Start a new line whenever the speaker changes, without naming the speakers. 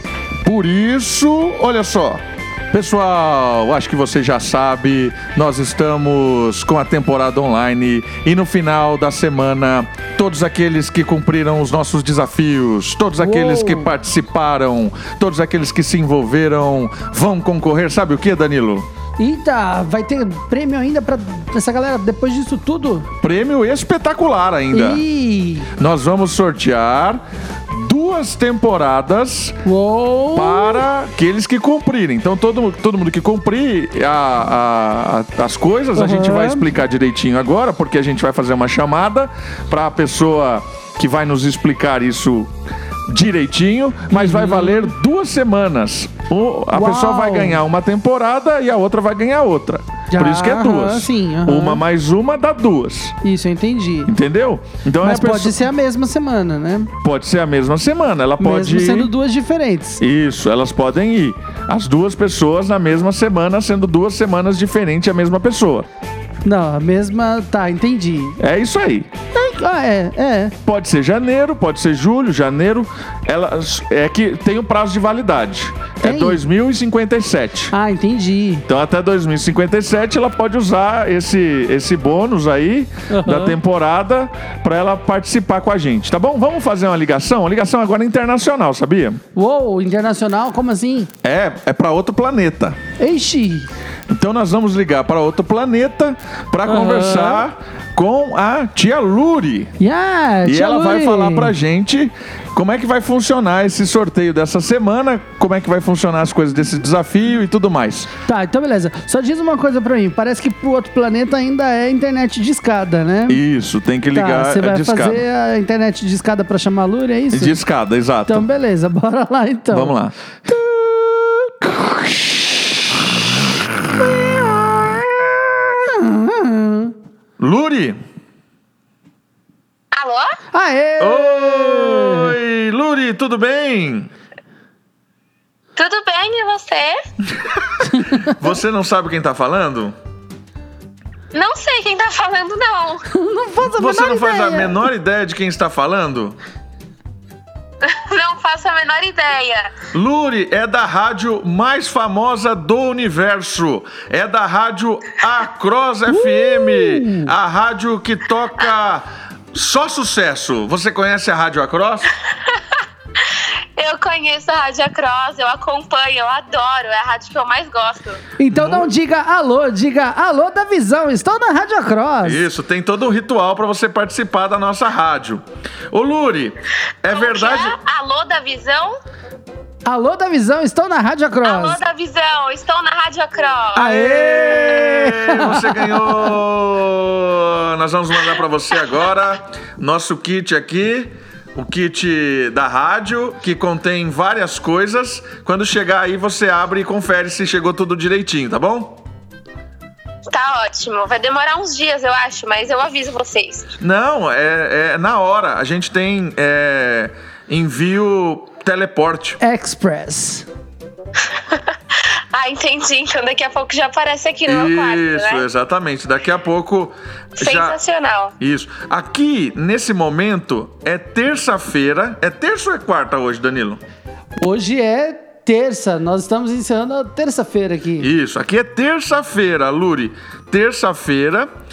Por isso, olha só. Pessoal, acho que você já sabe, nós estamos com a temporada online e no final da semana, todos aqueles que cumpriram os nossos desafios, todos aqueles que participaram, todos aqueles que se envolveram vão concorrer, sabe o que, Danilo?
Eita, vai ter prêmio ainda pra essa galera depois disso tudo?
Prêmio espetacular ainda.
Ih!
Nós vamos sortear duas temporadas
Uou!
para aqueles que cumprirem. Então, todo, todo mundo que cumprir a- a- a- as coisas, a
Uhum.
gente vai explicar direitinho agora, porque a gente vai fazer uma chamada para a pessoa que vai nos explicar isso direitinho, mas vai valer duas semanas. O- a
Uhum. Uau.
pessoa vai ganhar uma temporada e a outra vai ganhar outra.
Já,
Por isso que é duas.
aham, Ah, sim, aham.
Uma mais uma dá duas.
Isso, eu entendi.
Entendeu? Então
Mas
a
pode
pessoa-
ser a mesma semana, né?
pode ser a mesma semana. Ela pode
Mesmo sendo duas diferentes.
isso, elas podem ir. As duas pessoas na mesma semana, sendo duas semanas diferentes a mesma pessoa.
Não, a mesma. Tá, entendi.
É isso aí.
É, Ah, é, é.
Pode ser janeiro, pode ser julho, janeiro. Elas, é que tem o prazo de validade. É
Tem?
2057.
Ah, entendi.
Então até 2057 ela pode usar esse, esse bônus aí da temporada para ela participar com a gente, tá bom? Vamos fazer uma ligação? Uma ligação agora internacional, sabia?
Uou, internacional? Como assim?
É, é para outro planeta.
Ixi!
Então nós vamos ligar para outro planeta para conversar com a tia Luri.
Yeah,
E
tia
ela
Luri.
vai falar pra gente como é que vai funcionar esse sorteio dessa semana, como é que vai funcionar as coisas desse desafio e tudo mais.
Tá, então beleza. Só diz uma coisa pra mim. Parece que pro outro planeta ainda é internet de escada, né?
Isso, tem que
tá,
ligar é
você vai
de escada.
fazer a internet de escada pra chamar a Luri, é isso?
De escada, exato.
Então beleza, bora lá então.
Vamos lá. Luri!
Alô?
Aê!
Oi, Luri, tudo bem?
Tudo bem e você?
Você não sabe quem tá falando?
Não sei quem tá falando, não.
Não faz a
Você
menor
não faz a
ideia.
menor ideia de quem está falando?
Não faço a menor ideia.
Luri é da rádio mais famosa do universo. É da rádio Across FM, a rádio que toca só sucesso. Você conhece a rádio Across?
Eu conheço a Rádio Cross, eu acompanho, eu adoro, é a rádio que eu mais gosto.
Então não diga alô, diga alô da visão. Estou na Rádio Cross.
Isso, tem todo um ritual para você participar da nossa rádio. Ô Luri, é
Como que
verdade?
é? Alô da visão?
Alô da visão, estou na Rádio
Alô
Cross.
da visão, estou na Rádio Cross.
Aê! Você ganhou! Nós vamos mandar pra você agora nosso kit aqui. O kit da rádio, que contém várias coisas. Quando chegar aí, você abre e confere se chegou tudo direitinho, tá bom?
Tá ótimo, vai demorar uns dias, eu acho, mas eu aviso vocês.
Não, é, é na hora. A gente tem é, envio teleporte.
Express.
Ah, entendi. Então daqui a pouco já aparece aqui no meu
Isso,
quarto, né?
exatamente. Daqui a pouco. é, já-
Sensacional.
Isso. Aqui, nesse momento, é terça-feira. É terça ou é quarta hoje, Danilo?
Hoje é terça, nós estamos iniciando a terça-feira aqui.
Isso. Aqui é terça-feira, Luri. Terça-feira,